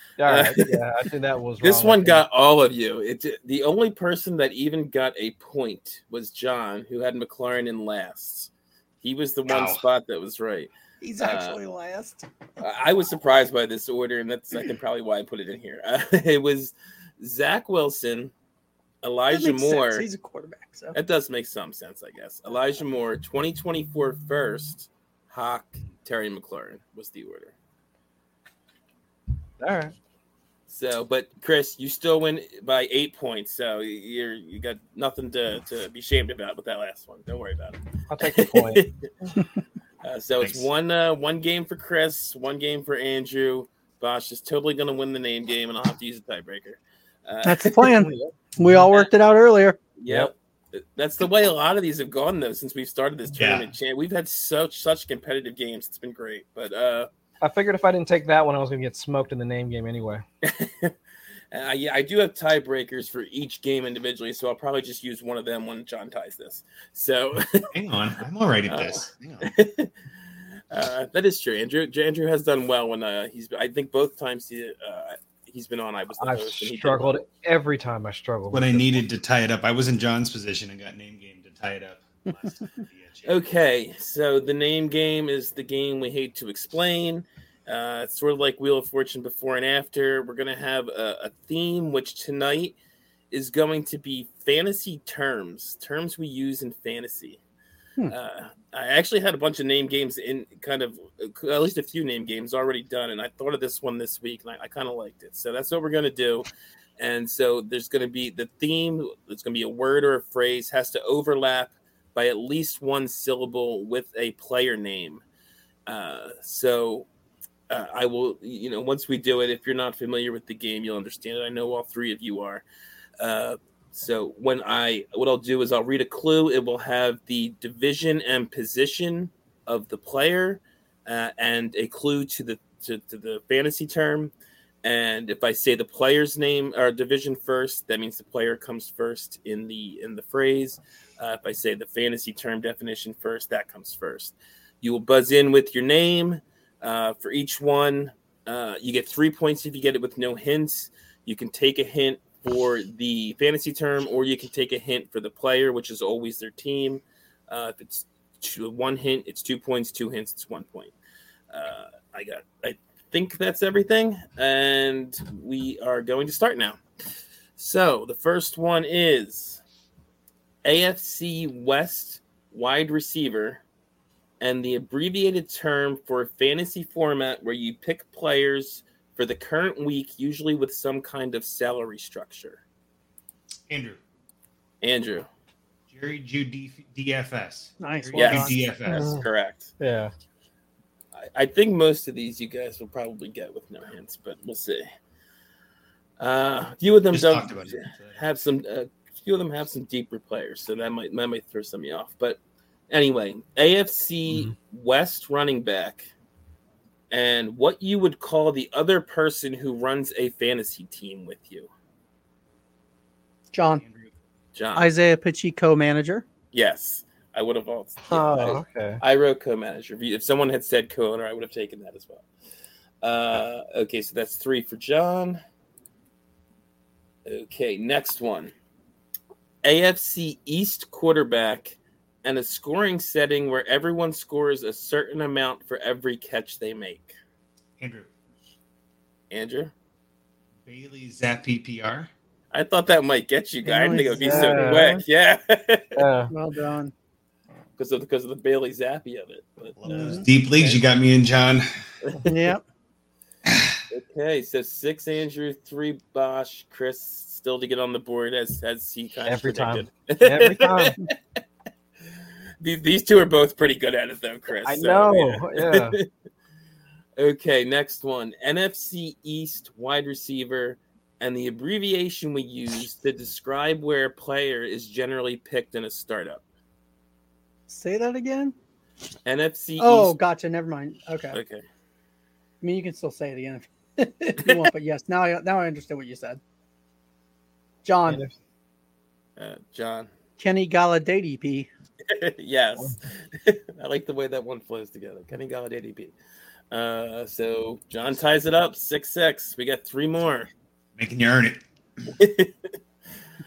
All right, yeah, I think that was This wrong, I one think. got all of you. It the only person that even got a point was John, who had McLaurin in last. He was the one Wow. spot that was right. He's Uh, actually last. I I was surprised by this order, and that's I think probably why I put it in here. Uh, it was Zach Wilson, That Elijah makes sense. Moore. He's a quarterback. So That does make some sense, I guess. Elijah Moore, 2024 first, Hawk, Terry McLaurin was the order. all right. So, but Chris, you still win by eight points, so you're you got nothing to, to be ashamed about with that last one. Don't worry about it. I'll take the point. Uh, so it's Nice. one uh, one game for Chris, one game for Andrew. Bosch is totally going to win the name game, and I'll have to use a tiebreaker. Uh, that's the plan. We all worked it out earlier. Yep. That's the way a lot of these have gone though since we've started this Yeah. tournament. Chan. We've had such such competitive games. It's been great. But uh I figured if I didn't take that one, I was going to get smoked in the name game anyway. And I, yeah, I do have tiebreakers for each game individually, so I'll probably just use one of them when John ties this. So Hang on, I'm all right at this. Hang on. uh, that is true. Andrew Andrew has done well when uh, he's. I think both times he uh, he's been on, I was. the I've host and he did struggled every time I struggled. When with I this. needed to tie it up, I was in John's position and got name game to tie it up. last time. Yeah, Okay, so the name game is the game we hate to explain. Uh, it's sort of like Wheel of Fortune before and after. We're going to have a, a theme, which tonight is going to be fantasy terms, terms we use in fantasy. Hmm. Uh, I actually had a bunch of name games in kind of uh, at least a few name games already done, and I thought of this one this week, and I, I kind of liked it. So that's what we're going to do. And so there's going to be the theme, it's going to be a word or a phrase, has to overlap by at least one syllable with a player name. Uh, so uh, I will, you know, once we do it, if you're not familiar with the game, you'll understand it. I know all three of you are. Uh, so when I, what I'll do is I'll read a clue. It will have the division and position of the player uh, and a clue to the to, to the fantasy term. And if I say the player's name or division first, that means the player comes first in the in the phrase. Uh, if I say the fantasy term definition first, that comes first. You will buzz in with your name uh, for each one. Uh, you get three points if you get it with no hints. You can take a hint for the fantasy term, or you can take a hint for the player, which is always their team. Uh, if it's two, one hint, it's two points. Two hints, it's one point. Uh, I got. I think that's everything, and we are going to start now. So the first one is. AFC West wide receiver, and the abbreviated term for a fantasy format where you pick players for the current week, usually with some kind of salary structure. Andrew, Andrew, Jerry Jew D- DFS. Nice. Yes. Well done. Jerry Jew DFS. Mm-hmm. Mm. correct. Yeah. I, I think most of these you guys will probably get with no hints, but we'll see. Uh, a few of them Just don't- talked about it. have some a few of them have some deeper players, so that might that might throw some of you off. But anyway, AFC West running back and what you would call the other person who runs a fantasy team with you. John Andrew, John. Isaiah Pacheco, manager. yes. I would have all Oh, okay. I wrote co-manager. If you- If someone had said co-owner, I would have taken that as well. Uh, okay, so that's three for John. Okay, next one. AFC East quarterback and a scoring setting where everyone scores a certain amount for every catch they make. Andrew, Andrew, Bailey Zap PPR. I thought that might get you guys. I didn't think it would be so Yeah. quick. Yeah, Yeah. Well done. because of because of the Bailey Zappy of it. But, Love uh, those deep leagues you got me in, John. Yep. Okay, so six Andrew, three Bosch, Chris still to get on the board as as he kind Every of predicted. Every time. these, these two are both pretty good at it though, Chris. I so, know. yeah. Yeah. okay, next one. NFC East wide receiver and the abbreviation we use to describe where a player is generally picked in a startup. Say that again. NFC Oh, East gotcha. Never mind. Okay. I Okay. mean, you can still say it again if, if you want, but yes, now I now I understand what you said. John Uh, John. Kenny Galladay P. yes. I like the way that one flows together. Kenny Galladay DP. Uh, so John ties it up six six. We got three more. Making you earn it.